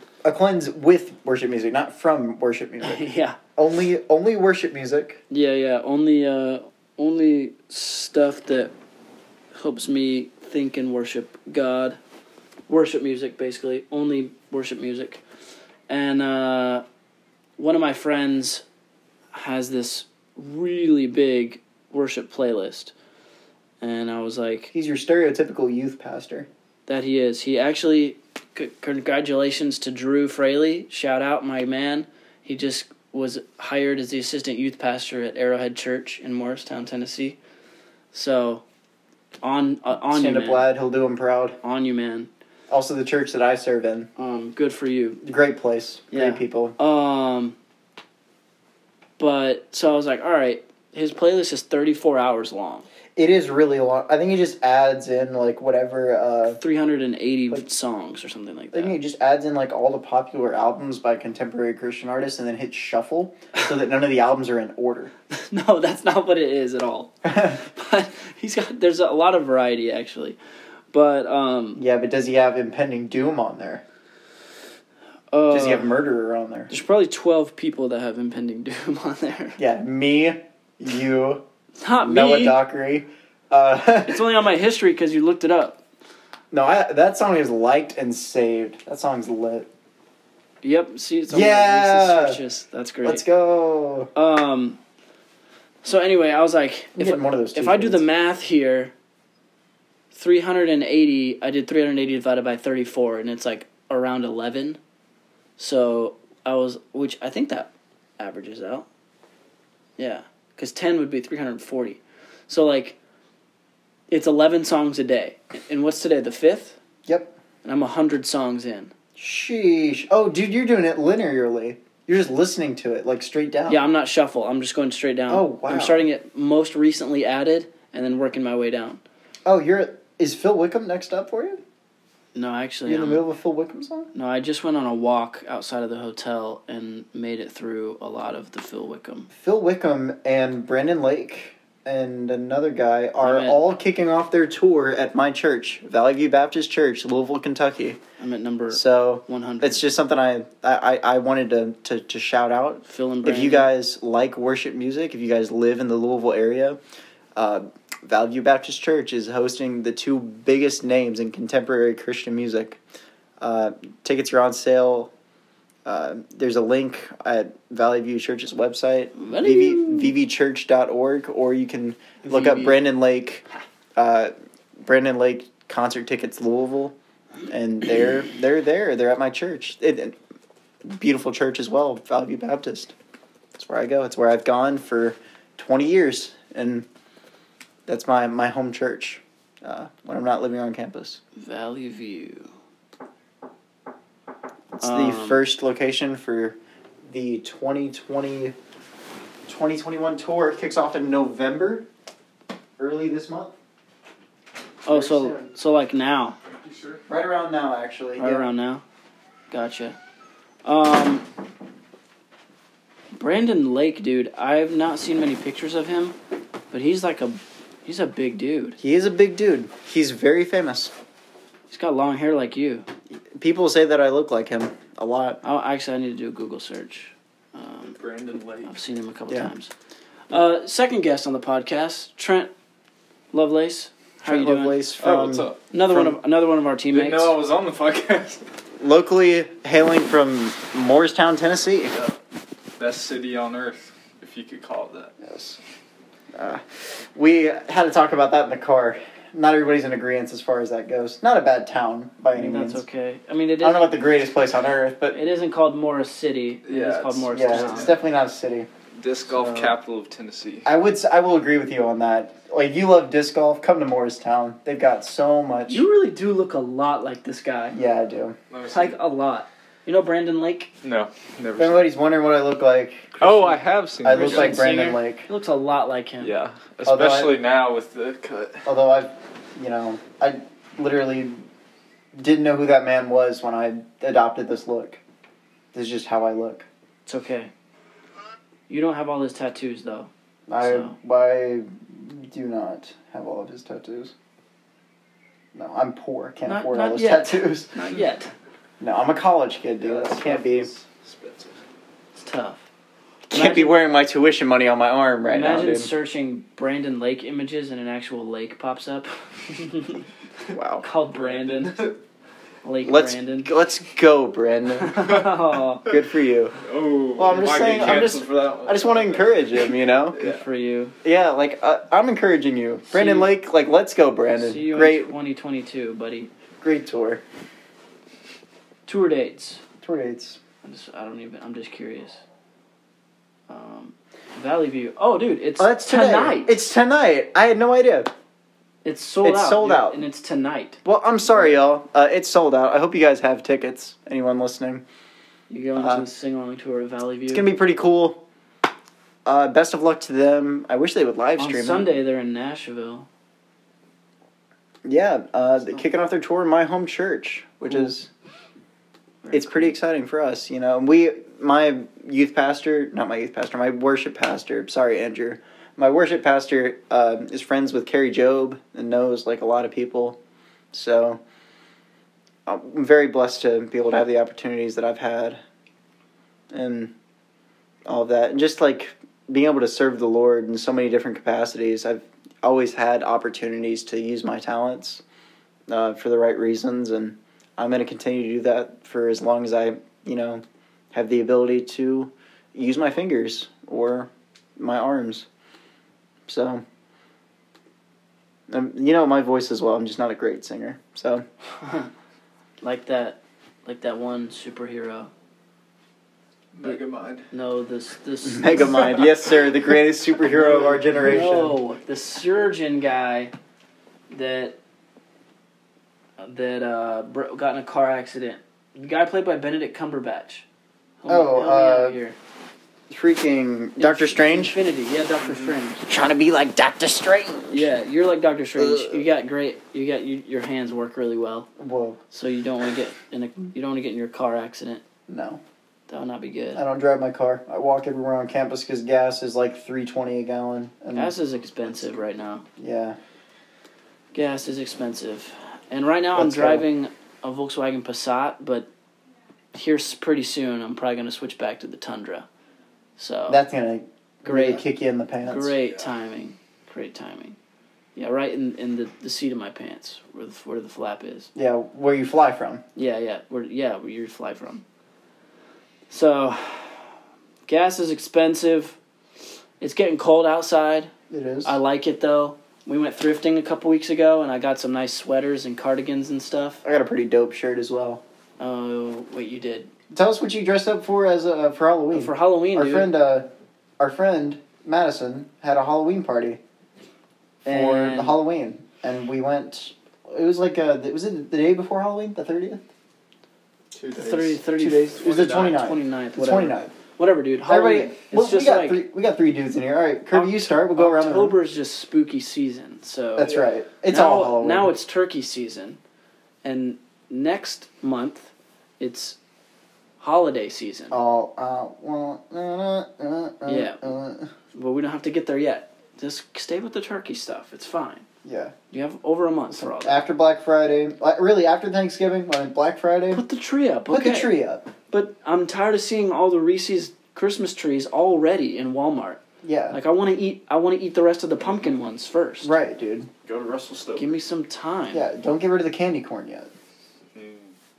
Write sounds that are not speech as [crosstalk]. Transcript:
[laughs] a cleanse with worship music, not from worship [laughs] music. yeah, only only worship music. yeah, yeah. Only, uh, only stuff that helps me think and worship God. Worship music, basically. Only worship music. And uh, one of my friends has this really big worship playlist, and I was like, He's your stereotypical youth pastor. That he is. He actually, c- congratulations to Drew Fraley. Shout out, my man. He just was hired as the assistant youth pastor at Arrowhead Church in Morristown, Tennessee. So, on uh, on Stand you, up man. lad, he'll do him proud. On you, man. Also the church that I serve in. Um, good for you. Great place. Great Yeah. people. Um, But so I was like, all right, his playlist is 34 hours long, It is really long. I think it just adds in like whatever. Uh, 380 Like- songs or something like I think that. it just adds in like all the popular albums by contemporary Christian artists, and then hits shuffle so that none of the albums are in order. [laughs] [laughs] no, that's not what it is at all. but [laughs] he's got there's a lot of variety actually. But um, yeah, but does he have impending doom on there? uh, Does he have murderer on there? there's probably 12 people that have impending [laughs] doom on there. Yeah, me, you, Not Uh, me. Noah Dockery. Uh, It's only on my history because you looked it up. [laughs] no, I, that song is liked and saved. That song's lit. Yep. See, it's on Yeah. my searches. That's great. Let's go. Um. So anyway, I was like, I'm if I, getting one of those if I do the t-shirts. math here, three hundred and eighty. I did three hundred eighty divided by thirty four, and it's like around eleven. So I was, which I think that averages out. Yeah, because ten would be three hundred forty. So like, it's eleven songs a day, and what's today the fifth? Yep. And I'm hundred songs in. Sheesh. Oh, dude, you're doing it linearly. You're just listening to it like straight down. Yeah, I'm not shuffle. I'm just going straight down. Oh, wow. I'm starting at most recently added and then working my way down. Oh, you're. Is Phil Wickham next up for you? No, actually, um, You're in the I'm- middle of a Phil Wickham song. no. I just went on a walk outside of the hotel and made it through a lot of the Phil Wickham. Phil Wickham and Brandon Lake and another guy are I'm in. all kicking off their tour at my church, Valley View Baptist Church, Louisville, Kentucky. I'm at number So 100. it's just something I I, I I wanted to, to to shout out Phil and If Brandon. you guys like worship music, if you guys live in the Louisville area, uh, Valley View Baptist Church is hosting the two biggest names in contemporary Christian music. Uh, tickets are on sale. Uh, there's a link at Valley View Church's website, Value. vv, vvchurch.org, or you can look up VV. Brandon Lake, uh, Brandon Lake concert tickets Louisville, and they're they're there. They're at my church. It- it, beautiful church as well, Valley View Baptist. That's where I go. It's where I've gone for 20 years, and that's my, my home church uh, when I'm not living on campus. Valley View. It's the Um, first location for the 2020 2021 tour. It kicks off in November, early this month. Oh, Very so soon. so like now, You sure? Right around now, actually. right Yeah. around now. Gotcha. Um. Brandon Lake, dude. I've not seen many pictures of him, but he's like a he's a big dude. He is a big dude. He's very famous. He's got long hair like you. People say that I look like him a lot. Oh, actually, I need to do a Google search. Um, Brandon Lake. I've seen him a couple Yeah. times. Uh, second guest on the podcast, Trent Lovelace. How Trent you doing? Lovelace from oh, what's up? Another From- one of another one of our Didn't teammates. know I was on the podcast. [laughs] locally hailing from Moorestown, Tennessee. Best city on earth, if you could call it that. Yes. Uh, we had to talk about that in the car. Not everybody's in agreement as far as that goes. Not a bad town by I any mean, means. that's okay. I mean, it I don't know isn't. about the greatest place on earth, but It isn't called Morris City. It is Yeah, called it's- Morris yeah, Town. it's definitely not a city. Disc golf So- capital of Tennessee. I would s- I will agree with you on that. Like you love disc golf, come to Morristown. They've got so much. you really do look a lot like this guy. yeah, I do. Let me see. Like a lot. You know Brandon Lake? no, never. If Seen. anybody's wondering what I look like, Oh, I have seen. I him. look Yeah. like Seen him? Brandon Lake. He looks a lot like him. Yeah, Although I- especially now with the cut. Although I've, you know, I literally didn't know who that man was when I adopted this look. This is just how I look. It's okay. You don't have all his tattoos though. I So- I do not have all of his tattoos. No, I'm poor. Can't Not- afford not all his yet. tattoos. Not yet. No, I'm a college kid, dude. that's that can't be. Expensive. It's tough. Can't be Imagine- wearing my tuition money on my arm right Imagine now, dude. searching Brandon Lake images and an actual lake pops up. [laughs] Wow. Called Brandon. Lake Let's [laughs] Brandon. let's go, Brandon. oh, [laughs] Good for you. [laughs] oh, [laughs] Well, I'm you just might get saying- I'm canceled just- for that one. I just want to encourage him, you know. good for you. Yeah, like uh, I'm encouraging you, Brandon See- Lake. Like, let's go, Brandon. See you Great, in 2022, buddy. great tour. Tour dates. Tour dates. I'm just, I don't even. I'm just curious. Um, Valley View. Oh, dude, it's Oh, that's today. tonight. It's tonight. I had no idea. it's sold it's out. sold dude, out. and it's tonight. Well, I'm sorry, y'all. Uh, it's sold out. I hope you guys have tickets. Anyone listening? You go Uh-huh. into the sing along tour of Valley View. It's gonna be pretty cool. Uh, best of luck to them. I wish they would live On stream. it. Sunday, they're in Nashville. Yeah, uh, they're So- kicking off their tour in my home church, which Cool. is it's pretty exciting for us. You know, we my youth pastor, not my youth pastor, my worship pastor. Sorry, Andrew. My worship pastor uh, is friends with Carrie Job and knows like a lot of people, so I'm very blessed to be able to have the opportunities that I've had, and all of that, and just like being able to serve the Lord in so many different capacities. I've always had opportunities to use my talents uh, for the right reasons, and I'm going to continue to do that for as long as I, you know, have the ability to use my fingers or my arms. So, um, you know, my voice as well. I'm just not a great singer. [laughs] So, like that, like that one superhero. Mega mind. No, this this [laughs] Megamind, yes, sir, the greatest superhero [laughs] of our generation. No, the surgeon guy that that uh bro- got in a car accident. The guy played by Benedict Cumberbatch. Help me- Oh, help me out uh, here. Freaking Doctor Inf- Strange. Infinity, yeah, Doctor Strange. Trying to be like Doctor Strange. Yeah, you're like Doctor Strange. Ugh. You got great. You got you, your hands work really well, Whoa, so you don't want to get in a you don't want to get in your car accident. no. That would not be good. I don't drive my car. I walk everywhere on campus because gas is like three twenty a gallon. And Gas is expensive right now. yeah, Gas is expensive, and right now I'm Let's go. driving a Volkswagen Passat, but here s- pretty soon I'm probably gonna switch back to the Tundra. So that's gonna great Great. kick you in the pants. great yeah. timing, great timing. Yeah, right in, in the, the seat of my pants where the, where the flap is. Yeah, where you fly from? Yeah, yeah, where yeah where you fly from. So, gas is expensive. It's getting cold outside. It is. I like it though. We went thrifting a couple weeks ago, and I got some nice sweaters and cardigans and stuff. I got a pretty dope shirt as well. Oh wait, you did Tell us what you dressed up for as uh, for Halloween. for Halloween, our dude. friend, uh, our friend Madison had a Halloween party for And- the Halloween, and we went. It was like uh, was it the day before Halloween, the thirtieth, Two days. 30, 30 two days? It was the 29th. 29th, The whatever. 29th. Whatever, dude. Halloween. Everybody, it's well, we just got like three. We got three dudes in here. All right, Kirby, you start. We'll go around. the room. October is just spooky season, so That's right. It's now, all Halloween. Now it's turkey season, and next month it's holiday season. all. Uh, well, uh, uh, uh, Yeah. uh, But we don't have to get there yet. Just stay with the turkey stuff. It's fine. yeah. You have over a month for all that. After Black Friday, like, really after Thanksgiving, like Black Friday, Put the tree up. uh, put the okay. tree up. But I'm tired of seeing all the Reese's Christmas trees already in Walmart. Yeah. Like I want to eat. I want to eat the rest of the pumpkin ones first. right, dude. Go to Russell Stoke. Give me some time. Yeah. Don't get rid of the candy corn yet. Mm.